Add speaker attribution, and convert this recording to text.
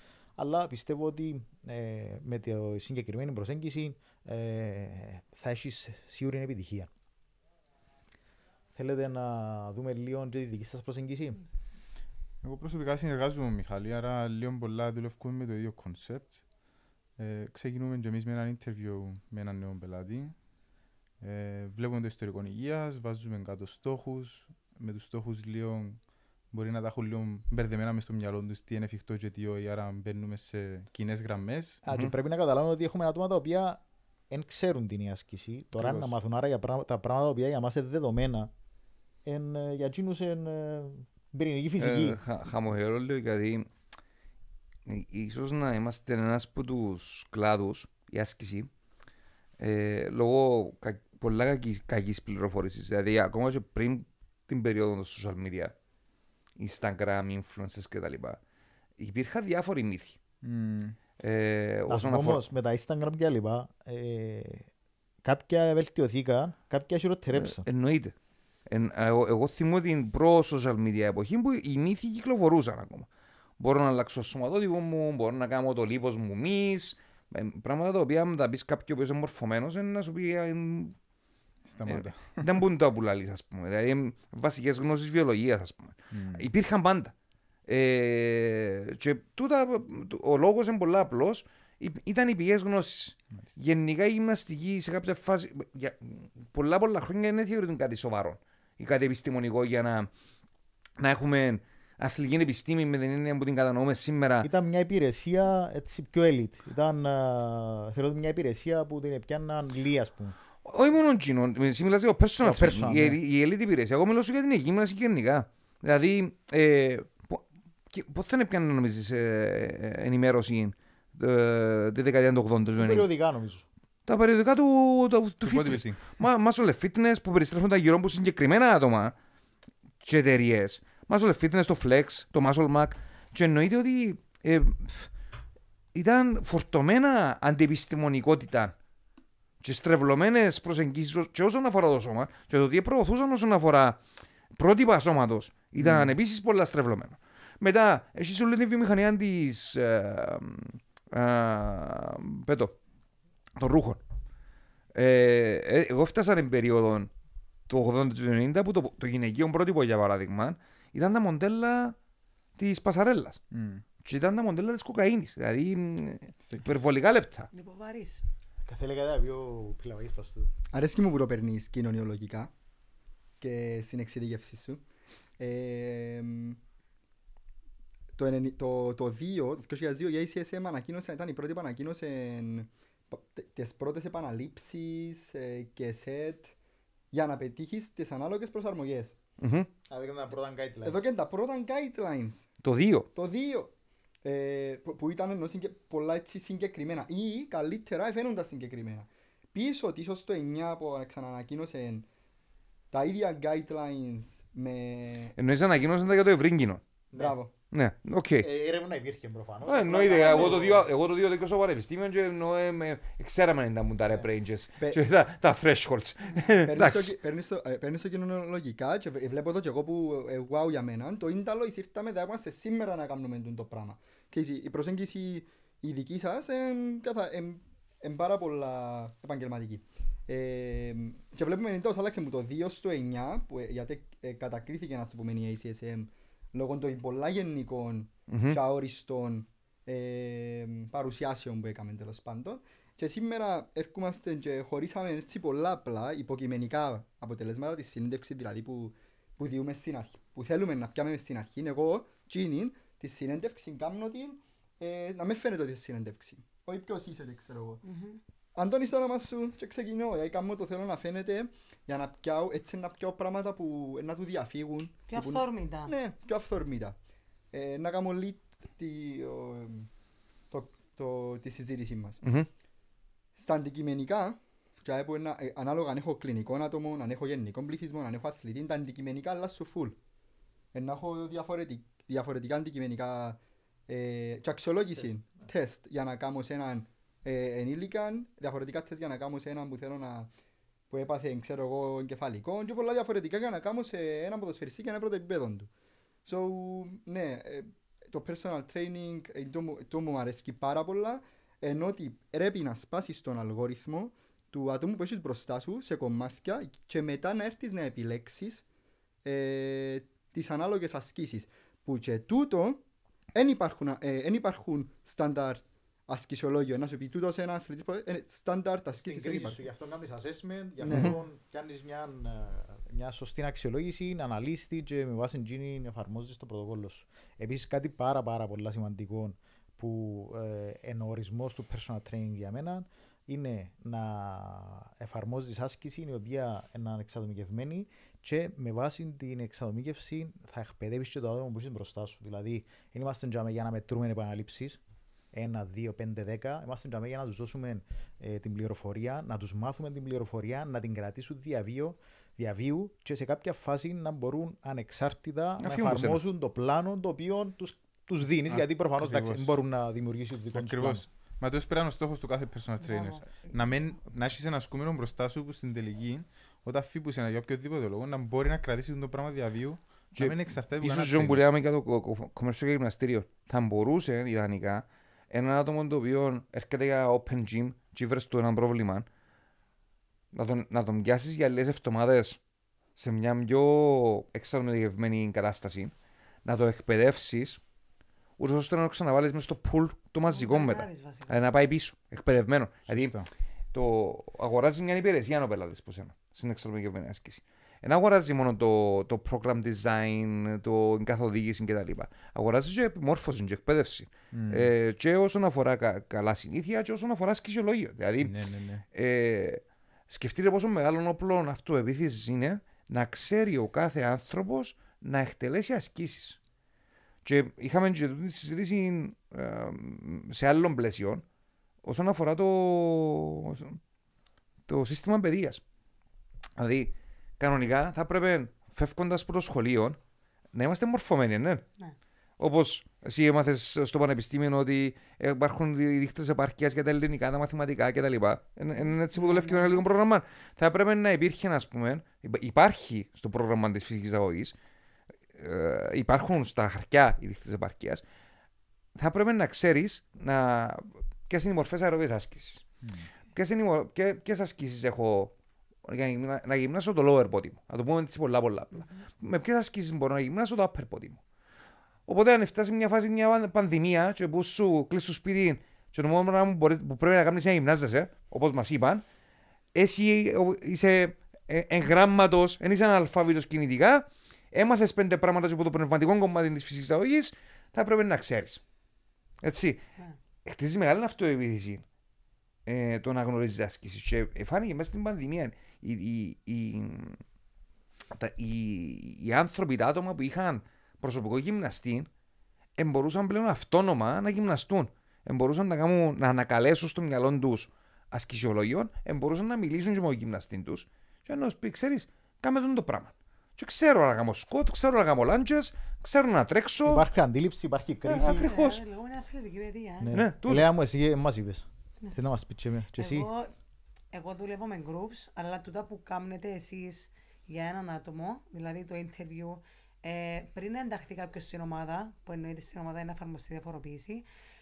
Speaker 1: Αλλά πιστεύω ότι ε, με τη συγκεκριμένη προσέγγιση ε, θα έχεις σίγουρη επιτυχία. Θέλετε να δούμε λίγο τη δική σας προσέγγιση;
Speaker 2: Εγώ προσωπικά συνεργάζομαι με Μιχάλη, άρα λίγο πολλά δουλεύουμε με το ίδιο κονσέπτ. Ε, ξεκινούμε και εμείς με ένα interview με έναν νέο πελάτη. Ε, βλέπουμε το ιστορικό υγείας, βάζουμε κάτω στόχους. Με τους στόχους λίγο μπορεί να τα έχουν λίγο μπερδεμένα μες στο μυαλό τους τι είναι εφικτό και τι όχι, άρα μπαίνουμε σε κοινές γραμμές.
Speaker 1: Α, και πρέπει να καταλάβουμε ότι έχουμε άτομα τα οποία δεν ξέρουν την άσκηση. Τώρα
Speaker 2: Ακριβώς.
Speaker 1: να μάθουν άρα για πράγματα, τα πράγματα τα οποία για μας είναι δεδομένα. Εν, ε, για εκείνους είναι πυρηνική φυσική.
Speaker 3: Ε, χα- χαμογελώ λίγο γιατί ε, ίσως να είμαστε ένας από τους κλάδους, η άσκηση, ε, λόγω κα, πολλά κακής, κακής πληροφόρησης. Δηλαδή ακόμα και πριν την περίοδο των social media, Instagram, influencers κτλ. Υπήρχαν διάφοροι μύθοι.
Speaker 2: Mm.
Speaker 3: Ε,
Speaker 1: Να σου
Speaker 3: όσον
Speaker 1: πω
Speaker 3: αφορά...
Speaker 1: όμως, με τα Instagram και λοιπά, ε, κάποια βελτιωθήκαν, κάποια χειροτερέψαν.
Speaker 3: Ε, εννοείται. Εν, εγώ, εγώ θυμώ την προ-social media εποχή που οι μύθοι κυκλοφορούσαν ακόμα. Μπορώ να αλλάξω το σωματότυπο μου, μπορώ να κάνω το λίπος μου μυς, ε, πράγματα τα οποία αν τα πεις κάποιον που είσαι μορφωμένος είναι να σου πει ε,
Speaker 2: Σταμάτα.
Speaker 3: δεν μπορούν τα πουλάλεις ας πούμε. Δηλαδή ε, βασικές γνώσεις βιολογίας ας πούμε. Υπήρχαν πάντα. Ε, και τούτα, ο λόγος είναι πολύ απλός. Υ- Ήταν οι πηγές γνώσης. Γενικά η γυμναστική σε κάποια φάση, για πολλά πολλά χρόνια δεν θεωρείται κάτι σοβαρό ή κάτι επιστημονικό για να, να έχουμε αθλητική επιστήμη με την έννοια που την κατανοούμε σήμερα.
Speaker 1: Ήταν μια υπηρεσία έτσι πιο elite. Ήταν, α, θεωρώ ότι μια υπηρεσία που την έπιαναν λίγοι, ας πούμε.
Speaker 3: Όχι μόνο εκείνο, εσύ μιλάς για το personal
Speaker 1: Το
Speaker 3: training,
Speaker 1: personal,
Speaker 3: η,
Speaker 1: ναι.
Speaker 3: η elite υπηρεσία. Εγώ μιλώ σου για την γύμναση γενικά. Δηλαδή, ε, πο- και- πώς θα είναι πια να νομίζεις ε, ε, ενημέρωση ε, τη δεκαετία του 80 του 90.
Speaker 1: Περιοδικά νομίζω.
Speaker 3: Τα περιοδικά του, του, του
Speaker 2: Του
Speaker 3: fitness.
Speaker 2: bodybuilding.
Speaker 3: Μας, muscle fitness που περιστρέφονται γύρω από συγκεκριμένα άτομα και εταιρείες. Muscle fitness, το flex, το muscle mac. Και εννοείται ότι ε, ήταν φορτωμένα αντιεπιστημονικότητα και στρεβλωμένες προσεγγίσεις και όσον αφορά το σώμα και το τι προωθούσαν όσον αφορά πρότυπα σώματος ήταν mm. επίσης πολλά στρεβλωμένο. Μετά, έχει όλη τη βιομηχανία της. Ε, ε, πέτω, των ρούχων. Ε, ε, εγώ φτάσα την περίοδο του 80 του 90 που το, το γυναικείο πρότυπο για παράδειγμα ήταν τα μοντέλα της πασαρέλας.
Speaker 2: Mm.
Speaker 3: Και ήταν τα μοντέλα της κοκαίνης. Δηλαδή μ, υπερβολικά λεπτά.
Speaker 4: Λιποβαρής.
Speaker 1: Θέλει κάτι πιο πιλαβαγής προς τούτο.
Speaker 5: Αρέσκει μου που το παίρνεις κοινωνιολογικά και στην εξειδικεύση σου. Ε, το, ενενη- το, το 2, το 2002 η ACSM ανακοίνωσε, ήταν η πρώτη που ανακοίνωσε π- τε- τις πρώτες επαναλήψεις ε, και σετ για να πετύχεις τις ανάλογες προσαρμογές.
Speaker 3: Μμμ.
Speaker 1: Δηλαδή ήταν τα πρώτα guidelines.
Speaker 5: Εδώ και είναι τα πρώτα guidelines.
Speaker 3: Το 2.
Speaker 5: Το 2. Ε, που, που ήταν ενώ συγκε, πολλά έτσι συγκεκριμένα ή καλύτερα φαίνονταν συγκεκριμένα. Πίσω τη ίσως το 9 που ξανανακοίνωσε τα ίδια guidelines με...
Speaker 3: Εννοείς ανακοίνωσαν τα για το ευρύ κοινό.
Speaker 5: Μπράβο.
Speaker 3: Ναι, οκ.
Speaker 1: Ε, έρευνα υπήρχε προφανώς.
Speaker 3: Ε, Εννοείται, εγώ το δύο, εγώ το δύο δίκαιο στο πανεπιστήμιο και εννοώ, ε, με- ξέραμε να ήταν τα rep ranges
Speaker 5: Πε-
Speaker 3: και τα, τα thresholds.
Speaker 5: Παίρνεις το,
Speaker 3: Εντάξει.
Speaker 5: κι- παίρνεις το, ε, παίρνεις το κοινωνιολογικά και βε- βλέπω το και εγώ που ε, wow για μένα. Το ίνταλο ήρθαμε θα είμαστε σήμερα να κάνουμε τούτο το πράγμα. Και η η προσέγγιση η δική σας είναι πάρα πολλά επαγγελματική. Ε, και βλέπουμε εντός άλλαξε μου το 2 στο 9 που, ε, γιατί ε, κατακρίθηκε να το πούμε η ACSM λόγω των πολλά γενικών
Speaker 3: Μμμ.
Speaker 5: και αόριστων ε, παρουσιάσεων που έκαμε τέλος πάντων. Και σήμερα έρχομαστε και χωρίσαμε έτσι πολλά απλά υποκειμενικά αποτελέσματα της συνέντευξης δηλαδή που, που διούμε στην αρχή. Που θέλουμε να πιάμε στην αρχή. Εγώ, τσίνιν, τη συνέντευξη κάνω την ε, να με φαίνεται ότι είναι συνέντευξη. Όχι ποιος είσαι, δεν ξέρω εγώ. Αντώνη στο όνομα σου και ξεκινώ, γιατί κάνω το θέλω να φαίνεται για να πιάω, έτσι να πιάω πράγματα που ε, να του διαφύγουν.
Speaker 4: Πιο
Speaker 5: που-
Speaker 4: αυθόρμητα.
Speaker 5: Ναι, πιο αυθόρμητα. Ε, να κάνω lead τη, ο, το, το, τη συζήτησή μας.
Speaker 3: Μμμ.
Speaker 5: Στα αντικειμενικά, και που ένα, ε, ανάλογα αν έχω κλινικό άτομο, αν έχω γενικό πληθυσμό, αν έχω αθλητή, τα αντικειμενικά αλλάσουν full. Ε, να έχω διαφορετικ, διαφορετικά αντικειμενικά ε, και αξιολόγηση, τεστ για να κάνω σε έναν ε, ενήλικα, διαφορετικά τεστ για να κάνω σε έναν που θέλω να που έπαθε, ξέρω εγώ, εγκεφαλικό και πολλά διαφορετικά για να κάνω σε έναν ποδοσφαιριστή και να βρω το επίπεδο του. So, ναι, ε, το personal training ε, το, μου- το μου αρέσει πάρα πολλά ενώ ότι πρέπει να σπάσεις τον αλγόριθμο του ατόμου που έχεις μπροστά σου σε κομμάτια και μετά να έρθεις να επιλέξεις ε, τις ανάλογες ασκήσεις που και τούτο δεν υπάρχουν, ε, εν υπάρχουν στάνταρ ασκησιολόγιο να σου πει τούτος ένα αθλητής που- ε, στάνταρ
Speaker 1: Στην
Speaker 5: ασκήσεις δεν
Speaker 1: κρίση σου,
Speaker 5: υπάρχουν.
Speaker 1: γι' αυτό κάνεις assessment, γι'
Speaker 5: Ναι.
Speaker 1: αυτό κάνεις μια, ε, μια σωστή αξιολόγηση, να αναλύσεις τη και με βάση εκείνη εφαρμόζεις το πρωτοκόλλο σου. Επίσης κάτι πάρα πάρα πολύ σημαντικό που ε, είναι ο ορισμός του personal training για μένα είναι να εφαρμόζεις άσκηση η οποία είναι εξατομικευμένη και με βάση την εξατομίκευση θα εκπαιδεύεις και το άτομο που είσαι μπροστά σου. Δηλαδή, δεν είμαστε τζάμε για να μετρούμε επαναλήψεις, 1, 2, 5, 10. Είμαστε τζάμε για να τους δώσουμε ε, την πληροφορία, να τους μάθουμε την πληροφορία, να την κρατήσουν διαβίου, διαβίου και σε κάποια φάση να μπορούν ανεξάρτητα να
Speaker 3: φύγουν από
Speaker 1: εφαρμόσουν το πλάνο το οποίο τους τους δίνεις,
Speaker 2: Α,
Speaker 1: γιατί προφανώς
Speaker 2: ακριβώς.
Speaker 1: εντάξει, δεν μπορούν να δημιουργήσουν το δικό τους πλάνο.
Speaker 2: Ακριβώς. Μα το πρέπει να είναι ο στόχος του κάθε personal trainer. Να, μην, να έχεις ένα σκούμενο μπροστά σου που στην τελική, όταν φύγεις ένα για οποιοδήποτε λόγο, να μπορεί να κρατήσει το πράγμα διαβίου
Speaker 3: Και
Speaker 2: να μην εξαρτάται από
Speaker 3: Ίσως
Speaker 2: κανένα
Speaker 3: Τζον που
Speaker 2: trainer.
Speaker 3: λέγαμε για το κο- κο- commercial και γυμναστήριο. Θα μπορούσε ιδανικά έναν άτομο το οποίο έρχεται για open gym και βρες του ένα πρόβλημα να τον, να τον πιάσεις για λίγες εβδομάδες σε μια πιο εξαρμετικευμένη κατάσταση να το εκπαιδεύσεις ούτως ώστε να το ξαναβάλεις μέσα στο pool το μαζικό
Speaker 4: Να
Speaker 3: μετά.
Speaker 4: τρενάρεις βασικά.
Speaker 3: Δηλαδή να πάει πίσω, εκπαιδευμένο. Δηλαδή
Speaker 2: Σωστά.
Speaker 3: το αγοράζεις μια υπηρεσία ο πελάτη που σένα στην εξορμικευμένη άσκηση. Δεν αγοράζει μόνο το, το program design, το την καθοδήγηση κτλ. Αγοράζει και επιμόρφωση και εκπαίδευση. Ε, και όσον αφορά κα, καλά συνήθεια και όσον αφορά σκησιολόγιο. Δηλαδή,
Speaker 2: Ναι, ναι, ναι.
Speaker 3: ε, σκεφτείτε πόσο μεγάλο όπλο αυτοεπίθεση είναι να ξέρει ο κάθε άνθρωπος να εκτελέσει ασκήσεις. Και είχαμε και τη συζήτηση ε, σε άλλων πλαίσιων όσον αφορά το, το σύστημα παιδείας. Δηλαδή, κανονικά θα πρέπει φεύγοντας από το σχολείο να είμαστε μορφωμένοι, ναι.
Speaker 4: Ναι.
Speaker 3: Όπως εσύ έμαθες στο πανεπιστήμιο ότι υπάρχουν δείκτε επαρκεία για τα ελληνικά, τα μαθηματικά κτλ. Είναι έτσι που δουλεύει και το ελληνικό πρόγραμμα. Θα έπρεπε να υπήρχε, ας πούμε, υπά- υπάρχει στο πρόγραμμα της φυσικής αγωγής, ε, υπάρχουν στα χαρτιά οι δείκτε επαρκεία. Θα έπρεπε να ξέρεις να... ποιες είναι οι μορφές αεροβία άσκησης. Ποιες ασκήσεις έχω για να γυμνα- να γυμνάσω το lower body μου. Να το πούμε έτσι πολλά πολλά απλά. Με ποιες ασκήσεις μπορώ να γυμνάσω το upper body μου. Οπότε αν φτάσει μια φάση μια πανδημία και που σου κλείσει στο σπίτι και το μόνος πράγμα που, μπορείς- που πρέπει να κάνεις είναι να γυμνάζεσαι, όπως μας είπαν, εσύ ο- είσαι ε, εγγράμματος, δεν είσαι αναλφάβητος κινητικά, έμαθες πέντε πράγματα και από το πνευματικό κομμάτι της φυσικής αγωγής, θα πρέπει να ξέρεις. Έτσι.
Speaker 4: Ναι.
Speaker 3: Χτίζεις μεγάλη αυτοεπίθεση ε, το να γνωρίζεις άσκηση και εφάνηκε μέσα στην πανδημία οι, οι, οι, τα, οι, οι άνθρωποι, τα άτομα που είχαν προσωπικό γυμναστή εμπορούσαν πλέον αυτόνομα να γυμναστούν. Εμπορούσαν να, κάνουν, να ανακαλέσουν στο μυαλό τους ασκησιολογιών, εμπορούσαν να μιλήσουν και με τον γυμναστή τους. Και να σου πει, ξέρεις, κάμε τον το πράγμα. Και ξέρω να κάνω σκότ, ξέρω να κάνω λάντζες, ξέρω να τρέξω.
Speaker 1: Υπάρχει αντίληψη, υπάρχει κρίση.
Speaker 3: ακριβώς.
Speaker 4: Ε, Λεγόμενη αθλητική παιδεία. ε.
Speaker 1: Ναι.
Speaker 3: Ναι, τούτο.
Speaker 1: Λέα μου, εσύ μας είπες. Θέλει να μας πεις και εμένα. Και εσύ.
Speaker 4: Εγώ, εγώ δουλεύω με groups, αλλά τούτα που κάνετε εσείς για έναν άτομο, δηλαδή το interview, ε, πριν ενταχθεί κάποιος στην ομάδα, που εννοείται στην ομάδα είναι να εφαρμοστεί διαφοροποίηση,